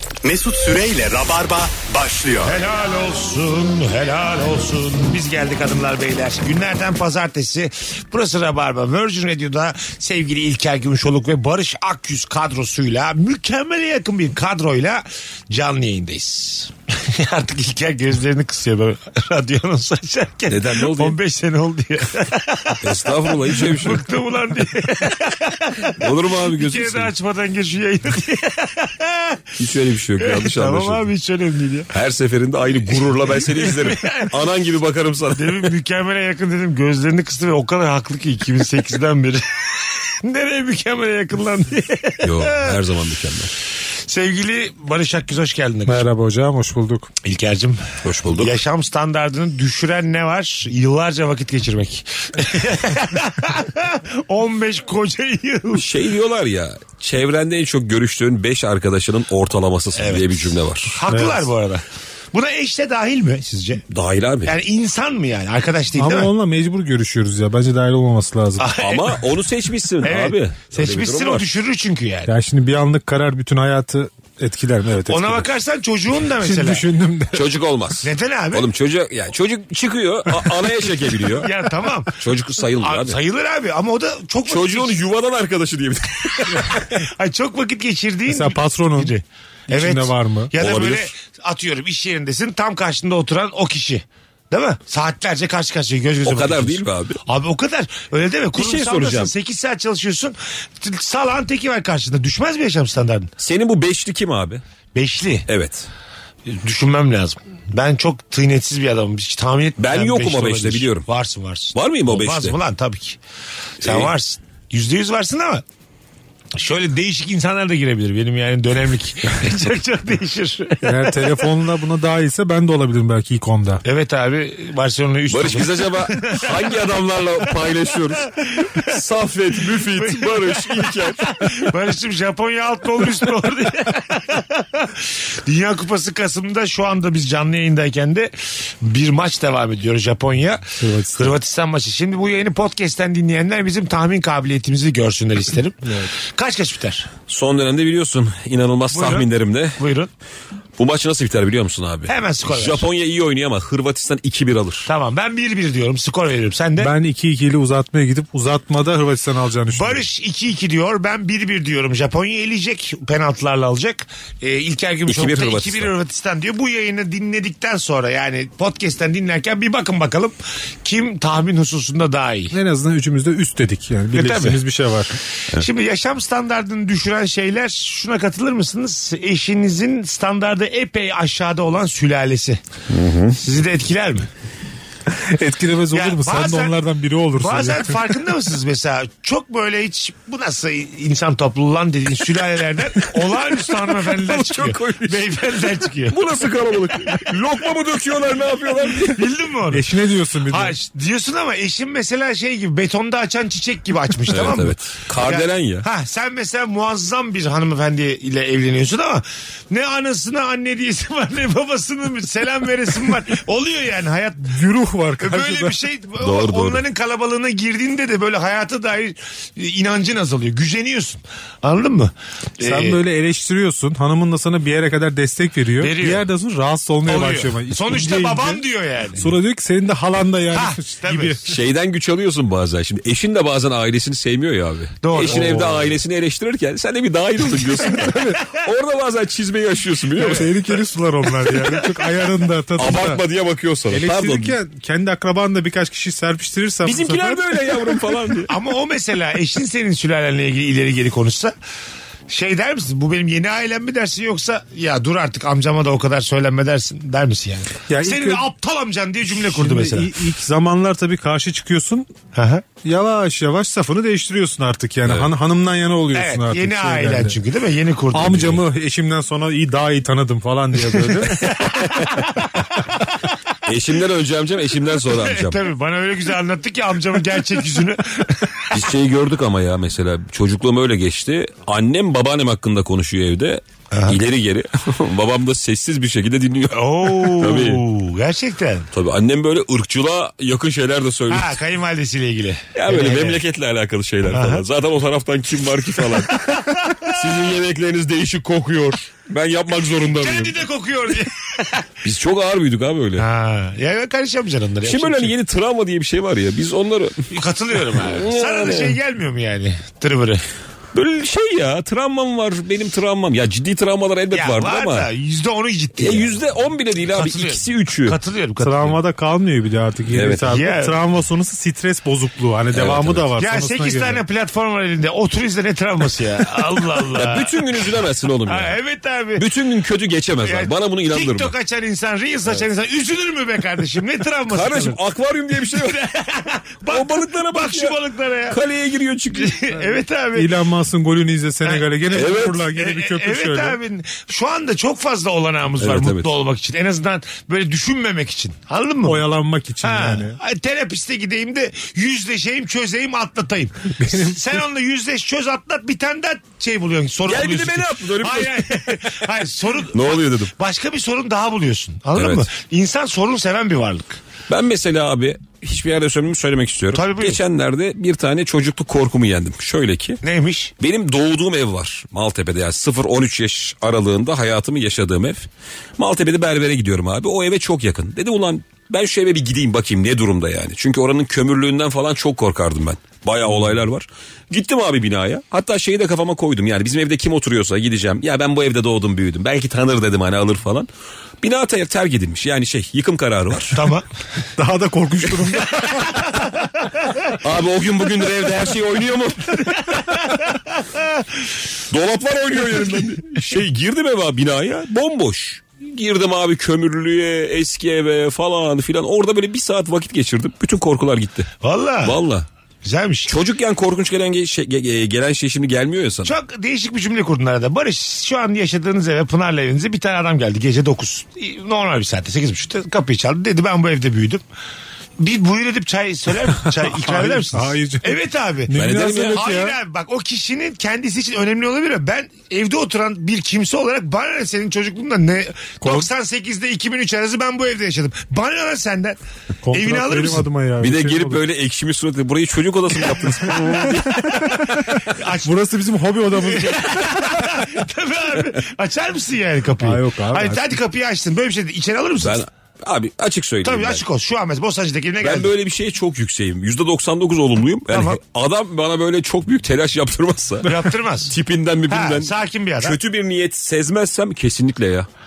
Mesut Süreyle Rabarba başlıyor. Helal olsun, helal olsun. Biz geldik hanımlar beyler. Günlerden pazartesi. Burası Rabarba. Virgin Radio'da sevgili İlker Gümüşoluk ve Barış Akyüz kadrosuyla mükemmele yakın bir kadroyla canlı yayındayız. Artık İlker gözlerini kısıyor böyle radyonun saçarken. Neden, ne oldu ya? 15 sene oldu ya. Estağfurullah hiç öyle bir şey yok. Bıktım ulan diye. Olur mu abi Bir gözünü kere de seveyim. açmadan gir şu yayını diye. Hiç öyle bir şey yok yanlış tamam anlaşıldı. abi hiç önemli değil ya. Her seferinde aynı gururla ben seni izlerim. Anan gibi bakarım sana. Demin mükemmele yakın dedim gözlerini kıstı ve o kadar haklı ki 2008'den beri. Nereye mükemmele yakınlan diye. Yo her zaman mükemmel. Sevgili Barış Akgüz hoş geldin. Merhaba hocam hoş bulduk. İlker'cim. Hoş bulduk. Yaşam standartını düşüren ne var? Yıllarca vakit geçirmek. 15 koca yıl. Şey diyorlar ya çevrende en çok görüştüğün 5 arkadaşının ortalamasısın diye bir cümle var. Haklılar bu arada. Buna eş de dahil mi sizce? Dahil abi. Yani insan mı yani? Arkadaş değil Ama değil mi? Ah. onunla mecbur görüşüyoruz ya. Bence dahil olmaması lazım. Ama onu seçmişsin Evet. abi. Öyle bir Seçmişsin durum o var. düşürür çünkü yani. Ya şimdi bir anlık karar bütün hayatı etkiler mi? Evet etkiler. Ona bakarsan çocuğun da Şimdi mesela. düşündüm de. Çocuk olmaz. Neden abi? Oğlum çocuk yani çocuk çıkıyor a- anaya çekebiliyor. Ya tamam. Çocuk sayılmıyor Abi abi. Sayılır abi ama o da çok vakit Çocuğun geç- yuvadan arkadaşı diye bir Ay çok vakit geçirdiğin Mesela patronun biri. içinde var mı? Ya da Olabilir. böyle atıyorum iş yerindesin tam karşında oturan o kişi. Değil mi? Saatlerce karşı karşıya göz göze O kadar bakıyorsun. değil mi abi? Abi o kadar. Öyle deme. şey Kurumsaldasın. soracağım. 8 saat çalışıyorsun. Salağın teki var karşında. Düşmez mi yaşam standartın? Senin bu beşli kim abi? Beşli. Evet. Düşünmem lazım. Ben çok tıynetsiz bir adamım. Hiç tahmin etmem. Ben yokum o beşte, olabilir. biliyorum. Varsın varsın. Var mıyım o Olmaz beşte? mı lan tabii ki. Sen Ee? varsın. Yüzde yüz varsın ama şöyle değişik insanlar da girebilir. Benim yani dönemlik çok çok değişir. Eğer telefonla buna dahilse ben de olabilirim belki ikonda. evet abi Barcelona 3 Barış biz acaba hangi adamlarla paylaşıyoruz? Safet, Müfit, Barış, İlker. Barış'ım Japonya alt olur üst mü olur diye. Dünya Kupası Kasım'da şu anda biz canlı yayındayken de bir maç devam ediyor Japonya. Hırvatistan, Hırvatistan. maçı. Şimdi bu yayını podcast'ten dinleyenler bizim tahmin kabiliyetimizi görsünler isterim. Kaç kaç biter? Son dönemde biliyorsun inanılmaz Buyurun. tahminlerimde. Buyurun. Bu maç nasıl biter biliyor musun abi? Hemen skor ver. Japonya iyi oynuyor ama Hırvatistan 2-1 alır. Tamam ben 1-1 diyorum skor veriyorum. Sen de? Ben 2-2 ile uzatmaya gidip uzatmada Hırvatistan alacağını düşünüyorum. Barış 2-2 diyor. Ben 1-1 diyorum. Japonya eleyecek. Penaltılarla alacak. Ee, İlker Gümüşoluk 2-1 da Hırvatistan. 2-1 Hırvatistan diyor. Bu yayını dinledikten sonra yani podcast'ten dinlerken bir bakın bakalım kim tahmin hususunda daha iyi. En azından üçümüz de üst dedik. E, Yani birleştiğimiz bir şey var. Şimdi yaşam standartını düşüren şeyler şuna katılır mısınız? Eşinizin standardı epey aşağıda olan sülalesi. Sizi de etkiler mi? Etkilemez olur Ya mu? Sen bazen- de onlardan biri olursun. Bazen Yani. farkında mısınız mesela? Çok böyle hiç bu nasıl insan topluluğu lan dediğin sülalelerden olağanüstü hanımefendiler çıkıyor. şey. Beyefendiler çıkıyor. Bu nasıl kalabalık? Lokma mı döküyorlar ne yapıyorlar? Bildin mi onu? Eşine diyorsun bir de. Ha, diyorsun ama eşim mesela şey gibi betonda açan çiçek gibi açmış tamam mı? evet. Kardelen Yani- ya. Ha, sen mesela muazzam bir hanımefendiyle evleniyorsun ama ne anasına anne diyesi var ne babasının selam veresin var. Oluyor yani hayat Güruh var karşıda. Böyle bir şey o- Doğru, doğru. onların kalabalığına girdiğinde de böyle hayata dair e, inancın azalıyor. Güceniyorsun. Anladın mı? Sen Ee, böyle eleştiriyorsun. Hanımın da sana bir yere kadar destek veriyor. Veriyor. Bir yerden sonra rahatsız olmaya oluyor. başlıyor. Yani Sonuçta ince babam ince. diyor yani. Sonra diyor ki senin de halan da yani. Ha, tabii. gibi. Şeyden güç alıyorsun bazen. Şimdi eşin de bazen ailesini sevmiyor ya abi. Doğru. Eşin Oo. evde ailesini eleştirirken sen de bir dahil oldun diyorsun. Orada bazen çizmeyi aşıyorsun biliyor musun? Tehlikeli sular onlar yani. Çok ayarında tadında. Abartma diye bakıyor sana. Pardon. Eleştirirken kendi akraban da birkaç kişi serpiştirirsen. bu Bizimkiler sefer- böyle yavrum falan diye. Ama o mesela eşin senin sülalenle ilgili ileri geri konuşsa şey der misin bu benim yeni ailem mi dersin yoksa ya dur artık amcama da o kadar söylenme dersin der misin yani? Ya Senin ilk de ön- aptal amcan diye cümle kurdu Şimdi mesela. i- ilk zamanlar tabii karşı çıkıyorsun. Hı hı. Yavaş yavaş safını değiştiriyorsun artık yani. Han- hanımdan yana oluyorsun evet artık. şey yeni şeylerde. ailen çünkü değil mi? Yeni kurdu. Amcamı eşimden sonra iyi daha iyi tanıdım falan diye böyle. Eşimden önce amcam, eşimden sonra E, amcam. tabii bana öyle güzel anlattı ki amcamın gerçek yüzünü. Biz şeyi gördük ama ya mesela çocukluğum öyle geçti. Annem babaannem hakkında konuşuyor evde. İleri geri. Babam da sessiz bir şekilde dinliyor. Oo, Tabii. gerçekten. Tabii annem böyle ırkçılığa yakın şeyler de söylüyor. Ha kayınvalidesiyle ilgili. Ya böyle Evet, evet. memleketle alakalı şeyler falan. Zaten o taraftan kim var ki falan. Sizin yemekleriniz değişik kokuyor. Ben yapmak zorunda mıyım? Kendi de kokuyor diye. Biz çok ağır büyüdük abi öyle. ha, ya ben karışamayacaksın onlara. Şimdi yapacak böyle bir hani yeni travma diye bir şey var ya. Biz onları şey yok. Katılıyorum abi. Sana da şey gelmiyor mu yani? Tırvırı. böyle şey ya travmam var benim travmam. Ya ciddi travmalar elbet Ya vardır var ama. da yüzde onu ciddi. Ya yani. E, yüzde on bile değil abi. Katılıyorum. ikisi üçü. Katılıyorum katılıyorum. Travmada kalmıyor bir de artık. Yeni Evet. saat- Ya- Travma sonrası stres bozukluğu. Hani devamı evet. da var. Ya sonrasına 8 göre. tane platform var elinde. Otur izle ne travması ya. Allah Allah. Bütün gün üzülemezsin oğlum Ha, ya. evet abi. Bütün gün kötü geçemez Ya, abi. Bana bunu inandırma. TikTok açan insan, Reels açan insan üzülür mü be kardeşim? Ne travması? Kardeşim kalır? akvaryum diye bir şey var. o balıklara bak, bak şu ya. balıklara ya. Kaleye giriyor çıkıyor. evet abi. Elon Musk'ın golünü izle Senegal'e. Gene bir Evet. fırla, gene bir E- köpük evet şöyle. abi. Şu anda çok fazla olanağımız var Evet, mutlu evet. olmak için. En azından böyle düşünmemek için. Anladın mı? Oyalanmak için Ha, yani. ay, terapiste gideyim de yüzleşeyim, çözeyim, atlatayım. Sen onunla yüzleş, çöz, atlat bir tane daha şey buluyorsun. Sorun Gel bir de buluyorsun. beni atlat, öyle bir hayır, şey. hayır, hayır, sorun. Ne oluyor dedim. Başka bir sorun daha buluyorsun. Anladın Evet. mı? İnsan sorun seven bir varlık. Ben mesela abi hiçbir yerde söylemek söylemek istiyorum. Tabii, buyurun. Geçenlerde bir tane çocukluk korkumu yendim. Şöyle ki Neymiş? benim doğduğum ev var Maltepe'de yani 0-13 yaş aralığında hayatımı yaşadığım ev. Maltepe'de berbere gidiyorum abi o eve çok yakın. Dedim ulan ben şu eve bir gideyim bakayım ne durumda yani. Çünkü oranın kömürlüğünden falan çok korkardım ben. Bayağı olaylar var. Gittim abi binaya. Hatta şeyi de kafama koydum yani bizim evde kim oturuyorsa gideceğim. Ya ben bu evde doğdum büyüdüm. Belki tanır dedim hani alır falan. Bina ter- terk edilmiş yani şey yıkım kararı var. Tamam. Daha da korkunç durumda. Abi o gün bugündür evde her şey oynuyor mu? Dolaplar oynuyor yerimden. Şey girdim eve abi binaya bomboş. Girdim abi kömürlüğe, eski eve falan filan. Orada böyle bir saat vakit geçirdim. Bütün korkular gitti. Valla. Valla. Güzelmiş. Çok, Çocukken korkunç gelen ge- şey, ge- ge- gelen şey şimdi gelmiyor ya sana. değişik bir cümle kurdun arada. Barış şu an yaşadığınız eve Pınar'la evinize bir tane adam geldi gece 9. Normal bir saatte 8.30'da kapıyı çaldı. Dedi ben bu evde büyüdüm. Bir buyur edip çay söyler misin? Çay ikram eder Hayır, misiniz? hayır canım. Evet abi. Ne Ben ederim münasebet ya. Hayır ya. abi bak o kişinin kendisi için önemli olabilir. ama Ben evde oturan bir kimse olarak bana ne senin çocukluğunda ne 98'de 2003 arası ben bu evde yaşadım. Bana ne senden? Kontrat Evini alır benim mısın? adıma ya. Bir de şey girip olur. böyle ekşimi suratla burayı çocuk odası mı yaptınız? Aç, Burası bizim hobi odamız. tabii abi. Açar mısın yani kapıyı? Aa, yok abi, Hayır, aç- hadi kapıyı açtın. Böyle bir şey değil. İçeri alır mısın? ben abi açık söyleyeyim. Tabii ben. açık ol. Şu an mesela Bostancı'dakine Ben geldim. böyle bir şeye çok yükseğim. %99 olumluyum. Yani Tamam. adam bana böyle çok büyük telaş yaptırmazsa. Yaptırmaz. tipinden mi Ha, bilmem. sakin bir adam. Kötü bir niyet sezmezsem kesinlikle ya.